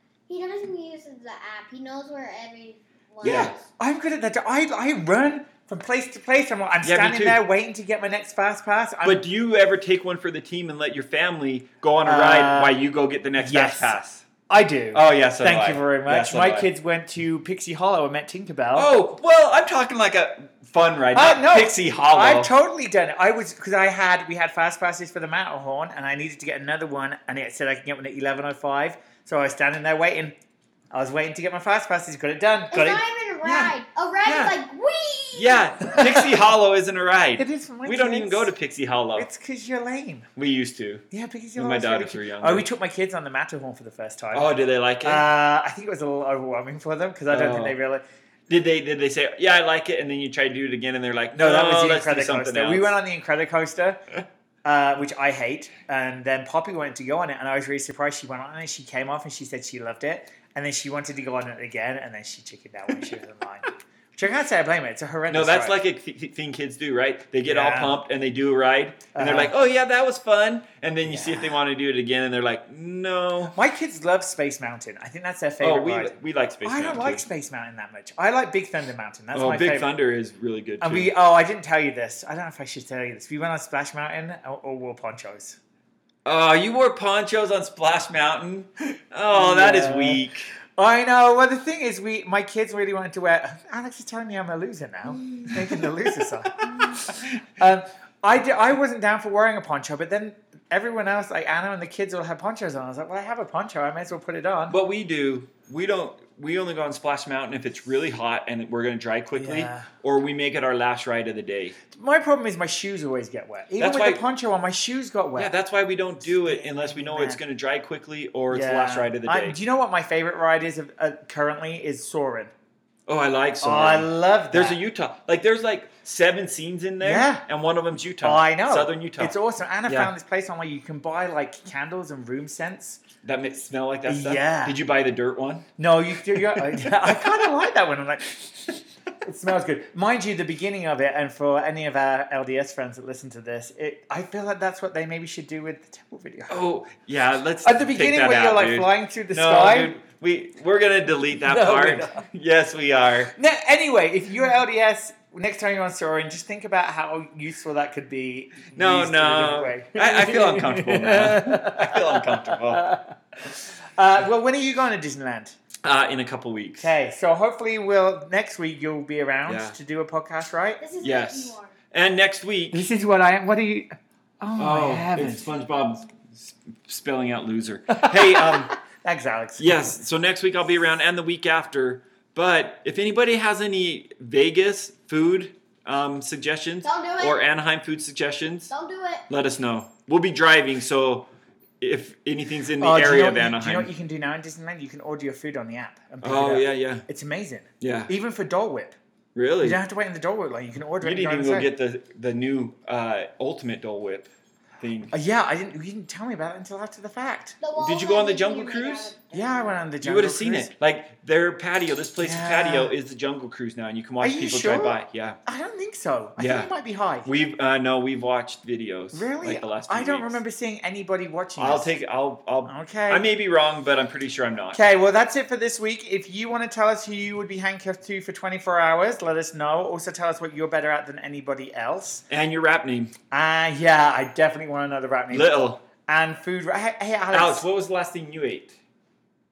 He doesn't use the app. He knows where everyone Yeah. is. I'm good at that. I I run from place to place. I'm, like- I'm Yeah, me standing too. there waiting to get my next fast pass. I'm, But do you ever take one for the team and let your family go on a Uh, ride while you go get the next yes. fast pass? I do. Oh yeah, so do Thank I. you very Yeah, much. so my do I. kids went to Pixie Hollow and met Tinkerbell. Oh well, I'm talking like a fun ride, Uh, not no, Pixie Hollow. I've totally done it. I was because I had we had fast passes for the Matterhorn, and I needed to get another one, and it said I could get one at eleven oh five. So I was standing there waiting. I was waiting to get my fast passes. Got it done. It's Got it. not even a ride. A ride Yeah. is like wee. yeah, Pixie Hollow isn't a ride. It is for my we don't even go kids. to Pixie Hollow. It's because you're lame. we used to. Yeah, because you're When my lame. daughters were younger. Oh, we took my kids on the Matterhorn for the first time. Oh, did they like it? Uh, I think it was a little overwhelming for them because I don't think Oh. they realized. did they did they say, "Yeah, I like it," and then you try to do it again, and they're like, No, that was the Oh, let's do something Incredicoaster. else." We went on the Incredicoaster, uh, which I hate. And then Poppy wanted to go on it, and I was really surprised she went on it. She came off and she said she loved it, and then she wanted to go on it again, and then she chickened out when she was in line. Which I can't say I blame her. It's a No, horrendous. that's ride. like a th- th- thing kids do, right? They get all Yeah. pumped and they do a ride, and they're Uh-huh. like, "Oh yeah, that was fun," and then you see if they Yeah. want to do it again, and they're like, "No." my kids love Space Mountain. I think that's their favorite Oh, we ride. we like Space I don't Mountain. like too. Space Mountain that much. I like Big Thunder Mountain. That's oh, my Big favorite. Thunder is really good. And too. we oh I didn't tell you this. I don't know if I should tell you this. We went on Splash Mountain or, or wore ponchos. oh, you wore ponchos on Splash Mountain. Oh, that is Yeah. weak. I know. Well, the thing is, we my kids really wanted to wear. Alex is telling me I'm a loser now. He's making the loser sign. Um, I di- I wasn't down for wearing a poncho, but then everyone else, like Anna and the kids, all had ponchos on. I was like, well, I have a poncho. I may as well put it on. What we do, we don't. We only go on Splash Mountain if it's really hot and we're going to dry quickly, Yeah. or we make it our last ride of the day. my problem is my shoes always get wet. Even That's with why- the poncho on, my shoes got wet. Yeah, that's why we don't do it unless we know Man. it's going to dry quickly or it's the Yeah. last ride of the I- day. do you know what my favorite ride is of, uh, currently is Soarin'. oh, I like Oh, so. I love that. There's a Utah. Like there's like seven scenes in there, Yeah. and one of them's Utah. Oh, I know. Southern Utah. It's awesome. Anna Yeah. found this place online. You can buy like candles and room scents. that makes smell like that stuff. Yeah. Did you buy the dirt one? No, you. You're, I kind of like that one. I'm like, It smells good. Mind you, the beginning of it, and for any of our LDS friends that listen to this, it, I feel like that's what they maybe should do with the temple video. Oh yeah, let's At the take beginning, that when you're out, like dude. flying through the no, sky. dude, we we're gonna delete that No, we're part. not. yes, we are. No, anyway, if you're LDS, next time you're on Soren, just think about how useful that could be. No, used in a no. different way. I- I feel uncomfortable now. I feel uncomfortable. Uh, well, when are you going to Disneyland? Uh, in a couple weeks. Okay, so hopefully we'll next week you'll be around Yeah. to do a podcast, right? This is Yes. making more. And next week. This is what I am. What are you? Oh, Oh, my it's heavens! SpongeBob s- spelling out loser. Hey, um, Thanks, Alex. yes. So next week I'll be around, and the week after. But if anybody has any Vegas food um, suggestions Don't do it. or Anaheim food suggestions, Don't do it. let us know. We'll be driving, so if anything's in the Oh, do you area know of what you- Do you know Anaheim. what you can do now in Disneyland? You can order your food on the app. And pick oh it up. yeah, yeah, It's amazing. yeah. Even for Dole Whip, Really? you don't You have to wait in the Dole Whip line. You can order didn't it. and even go go inside. get the the new uh, Ultimate Dole Whip thing. Uh, yeah, I didn't. You didn't tell me about it until after the fact. The wall Did you go on the might be Jungle made Cruise? out of- Yeah, I went on the. You Jungle would have seen Cruise. it. Like their patio, this place's Yeah. patio is the Jungle Cruise now, and you can watch Are you people sure? drive by. Yeah. I don't think so. I Yeah. think it might be high. We've uh, no, we've watched videos. really? Like the last. Few I don't weeks. remember seeing anybody watching. I'll us. take. I'll. I'll. Okay. I may be wrong, but I'm pretty sure I'm not. Okay, well, that's it for this week. If you want to tell us who you would be handcuffed to for 24 hours, let us know. Also, tell us what you're better at than anybody else. And your rap name, Ah, yeah, I definitely want another rap name. Little and food. Ra- hey, hey, Alex. Alex. What was the last thing you ate?